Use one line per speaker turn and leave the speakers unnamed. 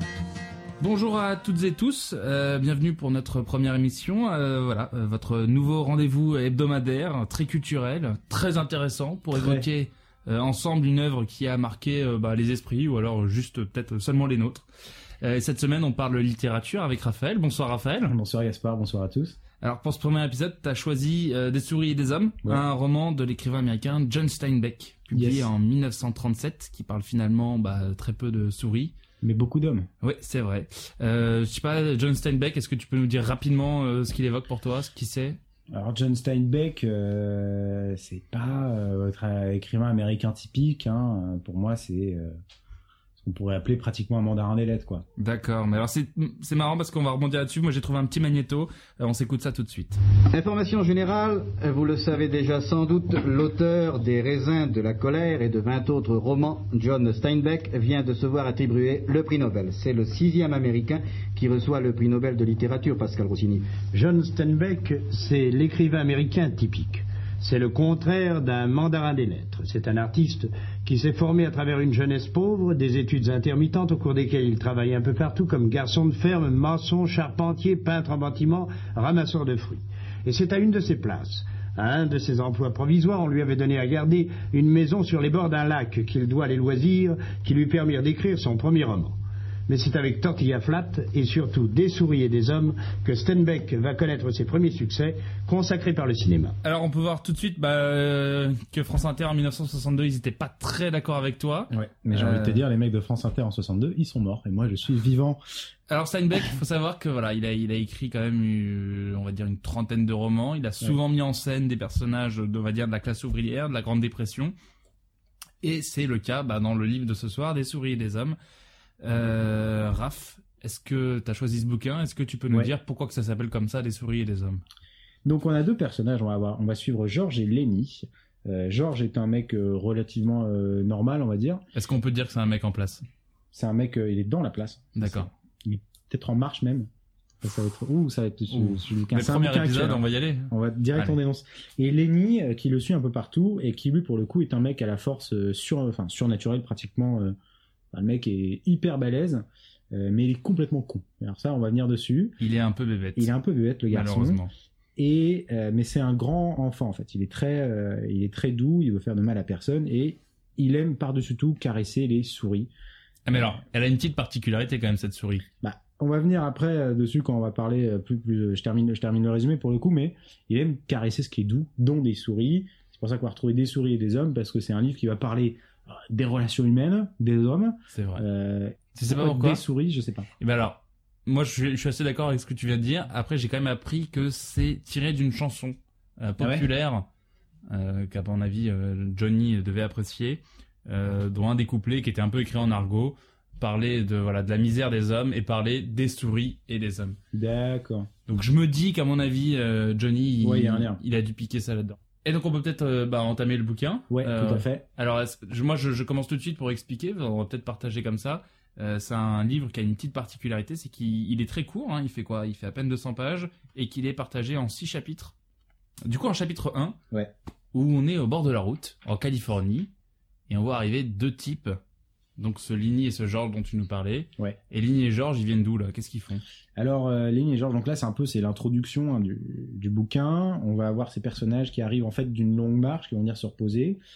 Bonjour à toutes et tous, euh, bienvenue pour notre première émission. Euh, voilà, euh, votre nouveau rendez-vous hebdomadaire, très culturel, très intéressant pour
Très.
évoquer euh, ensemble une œuvre qui a marqué euh, bah, les esprits ou alors juste euh, peut-être seulement les nôtres. Euh, et cette semaine, on parle littérature avec Raphaël. Bonsoir Raphaël.
Bonsoir Gaspard, bonsoir à tous.
Alors pour ce premier épisode, t'as choisi euh, Des souris et des hommes,
Ouais.
un roman de l'écrivain américain John Steinbeck, publié
Yes.
en 1937, qui parle finalement bah, très peu de souris.
Mais beaucoup d'hommes.
Oui, c'est vrai. Euh, je sais pas, John Steinbeck, est-ce que tu peux nous dire rapidement euh, ce qu'il évoque pour toi, ce qu'il sait
Alors John Steinbeck, euh, c'est pas euh, votre euh, écrivain américain typique. hein. Euh, Pour moi, c'est euh, ce qu'on pourrait appeler pratiquement un mandarin des lettres, quoi.
D'accord, mais alors c'est c'est marrant parce qu'on va rebondir là-dessus. Moi j'ai trouvé un petit magnéto, Euh, on s'écoute ça tout de suite.
Information générale, vous le savez déjà sans doute, l'auteur des Raisins de la colère et de vingt autres romans, John Steinbeck, vient de se voir attribuer le prix Nobel. C'est le sixième américain qui reçoit le prix Nobel de littérature, Pascal Rossini.
John Steinbeck, c'est l'écrivain américain typique. C'est le contraire d'un mandarin des lettres. C'est un artiste qui s'est formé à travers une jeunesse pauvre, des études intermittentes au cours desquelles il travaillait un peu partout comme garçon de ferme, maçon, charpentier, peintre en bâtiment, ramasseur de fruits. Et c'est à une de ses places, à un de ses emplois provisoires, on lui avait donné à garder une maison sur les bords d'un lac qu'il doit à les loisirs, qui lui permirent d'écrire son premier roman. Mais c'est avec Tortilla Flat et surtout Des souris et des hommes que Steinbeck va connaître ses premiers succès consacrés par le cinéma.
Alors on peut voir tout de suite bah, euh, que France Inter en 1962, ils étaient pas très d'accord avec toi.
Ouais. Mais j'ai envie de te
Euh.
dire, les mecs de France Inter en 62, ils sont morts et moi, je suis vivant.
Alors Steinbeck, il faut savoir que voilà, il a, il a écrit quand même, euh, on va dire une trentaine de romans. Il a souvent mis en scène des personnages, de- on va dire de la classe ouvrière, de la Grande Dépression. Et c'est le cas bah, dans le livre de ce soir, des souris et des hommes. Euh, Raph, est-ce que t'as choisi ce bouquin Est-ce que tu peux nous
Ouais.
dire pourquoi que ça s'appelle comme ça, des souris et des hommes
Donc on a deux personnages, on va avoir, on va suivre Georges et Lenny. Euh, Georges est un mec euh, relativement euh, normal, on va dire.
Est-ce qu'on peut dire que c'est un mec en place
C'est un mec, euh, il est dans la place.
D'accord.
Peut-être en marche même. Ça, ça va être, ouh, ça va être,
Ouh.
c'est un
Le premier
bouquin actuel,
épisode,
hein.
on va y aller.
On va direct
Allez.
on dénonce. Et Lenny euh, qui le suit un peu partout et qui lui pour le coup est un mec à la force euh, sur, enfin surnaturelle pratiquement. euh, enfin, le mec est hyper balèze, euh, mais il est complètement con. Alors ça on va venir dessus.
Il est un peu bébête,
Il est un peu bête le garçon.
malheureusement.
Et euh, mais c'est un grand enfant en fait. Il est très, euh, il est très doux. Il veut faire de mal à personne et il aime par dessus tout caresser les souris.
Ah, mais alors, elle a une petite particularité quand même cette souris.
Bah, on va venir après euh, dessus quand on va parler euh, plus, plus euh, je termine je termine le résumé pour le coup mais il aime caresser ce qui est doux dont des souris c'est pour ça qu'on va retrouver des souris et des hommes parce que c'est un livre qui va parler euh, des relations humaines des hommes
C'est vrai.
euh,
tu sais pas pourquoi
des souris je sais pas
Et ben alors, moi je suis, je suis assez d'accord avec ce que tu viens de dire. Après, j'ai quand même appris que c'est tiré d'une chanson euh,
Ah ouais
populaire euh, qu'à mon avis euh, Johnny devait apprécier, euh, dont un des couplets qui était un peu écrit en argot parlait de voilà de la misère des hommes et parlait des souris et des hommes.
d'accord
Donc je me dis qu'à mon avis euh, Johnny il,
Ouais, il y a un lien.
il a dû piquer ça là-dedans. Et donc on peut peut-être euh, bah, entamer le bouquin.
ouais
Euh,
tout à fait
alors, est-ce- je- moi, je, je commence tout de suite pour expliquer. On va peut-être partager comme ça. Euh, c'est un livre qui a une petite particularité, c'est qu'il il est très court. hein. il fait quoi Il fait à peine 200 pages et qu'il est partagé en six chapitres. Du coup, en chapitre 1,
Ouais.
où on est au bord de la route en Californie et on voit arriver deux types. Donc, ce Ligny et ce Georges dont tu nous parlais.
Ouais.
Et Ligny et Georges, ils viennent d'où là Qu'est-ce qu'ils font
Alors, euh, Lenny et Georges, donc là, c'est un peu c'est l'introduction hein, du, du bouquin. On va avoir ces personnages qui arrivent en fait d'une longue marche, qui vont venir se reposer.